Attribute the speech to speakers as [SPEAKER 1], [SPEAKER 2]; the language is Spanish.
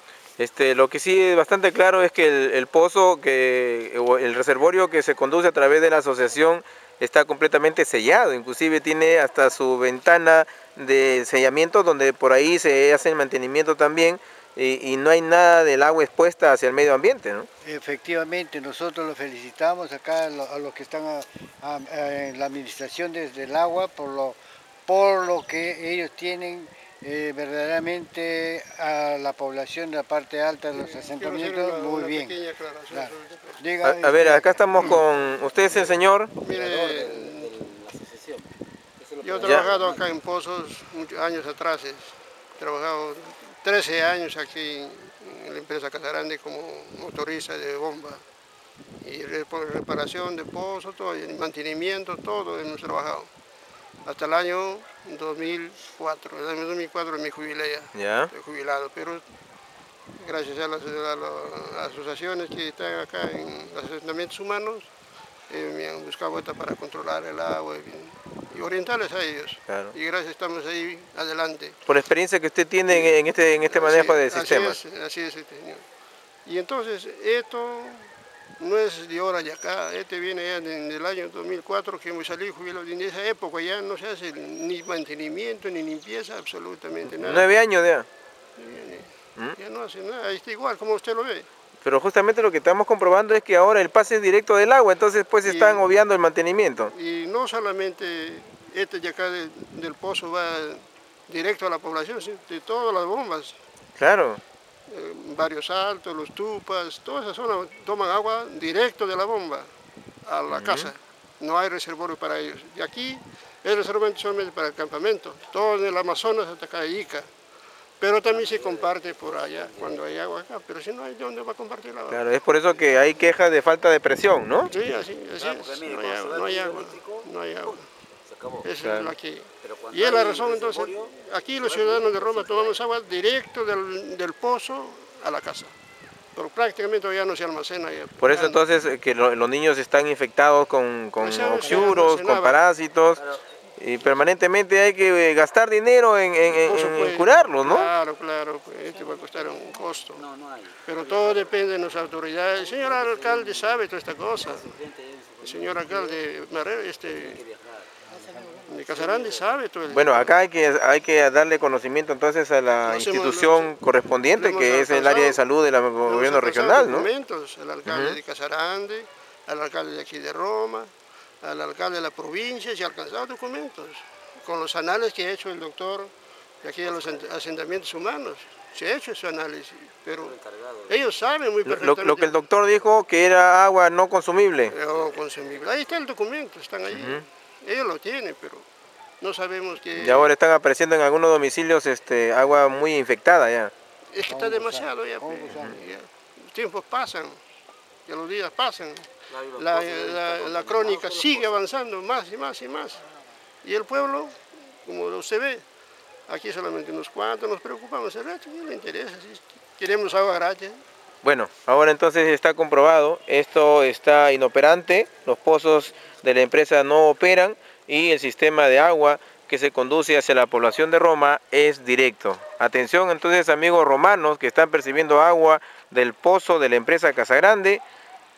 [SPEAKER 1] Este, lo que sí es bastante claro es que el, el pozo, que, o el reservorio que se conduce a través de la asociación está completamente sellado, inclusive tiene hasta su ventana de sellamiento donde por ahí se hace el mantenimiento también y, y no hay nada del agua expuesta hacia el medio ambiente, ¿no?
[SPEAKER 2] Efectivamente, nosotros los felicitamos acá a, lo- los que están a- a- a- en la administración desde el agua por lo, por lo que ellos tienen eh, verdaderamente a la población de la parte alta de los asentamientos muy bien. Claro. Diga,
[SPEAKER 1] A, a ver, acá estamos con, usted es el señor,
[SPEAKER 3] Mire,
[SPEAKER 4] asociación.
[SPEAKER 3] yo he
[SPEAKER 1] Ya.
[SPEAKER 3] trabajado acá en Pozos muchos años atrás. He trabajado 13 años aquí en la empresa Casagrande como motorista de bomba. Y reparación de pozos, todo, y mantenimiento, todo hemos trabajado. Hasta el año 2004. En el año 2004 me jubilé ya.
[SPEAKER 1] ya,
[SPEAKER 3] Estoy jubilado, pero gracias a las, a las asociaciones que están acá en los asentamientos humanos, eh, me han buscado vuelta para controlar el agua y, y orientarles a ellos.
[SPEAKER 1] Claro.
[SPEAKER 3] Y gracias estamos ahí adelante.
[SPEAKER 1] por la experiencia que usted tiene en este, en este manejo
[SPEAKER 3] Así-
[SPEAKER 1] de
[SPEAKER 3] así
[SPEAKER 1] sistemas.
[SPEAKER 3] es, Así es, este señor. Y entonces esto no es de ahora y acá, este viene ya desde el año 2004 que hemos salido jubilados. En esa época ya no se hace ni mantenimiento ni limpieza, absolutamente nada.
[SPEAKER 1] Nueve años ya.
[SPEAKER 3] Ya no hace nada, está igual como usted lo ve.
[SPEAKER 1] Pero justamente lo que estamos comprobando es que ahora el pase es directo del agua, entonces pues
[SPEAKER 3] Y-
[SPEAKER 1] están obviando el mantenimiento.
[SPEAKER 3] Y no solamente este de acá de- del pozo va directo a la población, sino de todas las bombas,
[SPEAKER 1] Claro,
[SPEAKER 3] eh, Barrios Altos, Los Tupas, toda esa zona toman agua directo de la bomba a la casa. No hay reservorio para ellos. Y aquí el reservorio solamente para el campamento, todo en el Amazonas hasta acá Ica. Pero también se comparte por allá cuando hay agua acá, pero si no hay, ¿de dónde va a compartir la agua?
[SPEAKER 1] claro, es por eso que hay quejas de falta de presión, ¿no?
[SPEAKER 3] Sí, así, así es.
[SPEAKER 4] mire,
[SPEAKER 3] No hay agua, hay no hay agua.
[SPEAKER 4] Se acabó.
[SPEAKER 3] Esa
[SPEAKER 1] Claro.
[SPEAKER 3] es la que... Y es la razón entonces, aquí los ciudadanos de Roma tomamos agua directo del, del pozo a la casa. Pero prácticamente ya no se almacena. Ya.
[SPEAKER 1] Por eso entonces eh, que lo- los niños están infectados con, con
[SPEAKER 3] Pues
[SPEAKER 1] oxiuros, con parásitos, y permanentemente hay que eh, gastar dinero en, en- en- curarlos, ¿no?
[SPEAKER 3] Claro, claro, pues esto va a costar un costo.
[SPEAKER 4] no, no hay.
[SPEAKER 3] Pero todo depende de nuestras autoridades. El señor alcalde sabe toda esta cosa. El señor alcalde Marrero, este, de Casarande sabe todo el
[SPEAKER 1] Bueno, acá hay que, hay que darle conocimiento entonces a la
[SPEAKER 3] hacemos,
[SPEAKER 1] institución correspondiente, que es el área de salud del gobierno regional, ¿no?
[SPEAKER 3] documentos, al alcalde de Casarande, al alcalde de aquí de Roma, al alcalde de la provincia, se han alcanzado documentos con los análisis que ha hecho el doctor de aquí de los asent- asentamientos humanos. Se ha hecho ese análisis, pero ellos saben muy perfectamente.
[SPEAKER 1] lo que el doctor dijo que era agua no consumible.
[SPEAKER 3] No consumible. Ahí está el documento, están ahí. Ellos lo tienen, pero no sabemos que...
[SPEAKER 1] Y ahora están apareciendo en algunos domicilios este, agua muy infectada ya.
[SPEAKER 3] Es que está demasiado ya, pues, ya. Los tiempos pasan, ya los días pasan. La, la, la crónica sigue avanzando más y más y más. Y el pueblo, como se ve, aquí solamente unos cuantos nos preocupamos, el resto no le interesa, queremos agua gratis.
[SPEAKER 1] Bueno, ahora entonces está comprobado, esto está inoperante, los pozos de la empresa no operan y el sistema de agua que se conduce hacia la población de Roma es directo. Atención entonces amigos romanos que están percibiendo agua del pozo de la empresa Casagrande,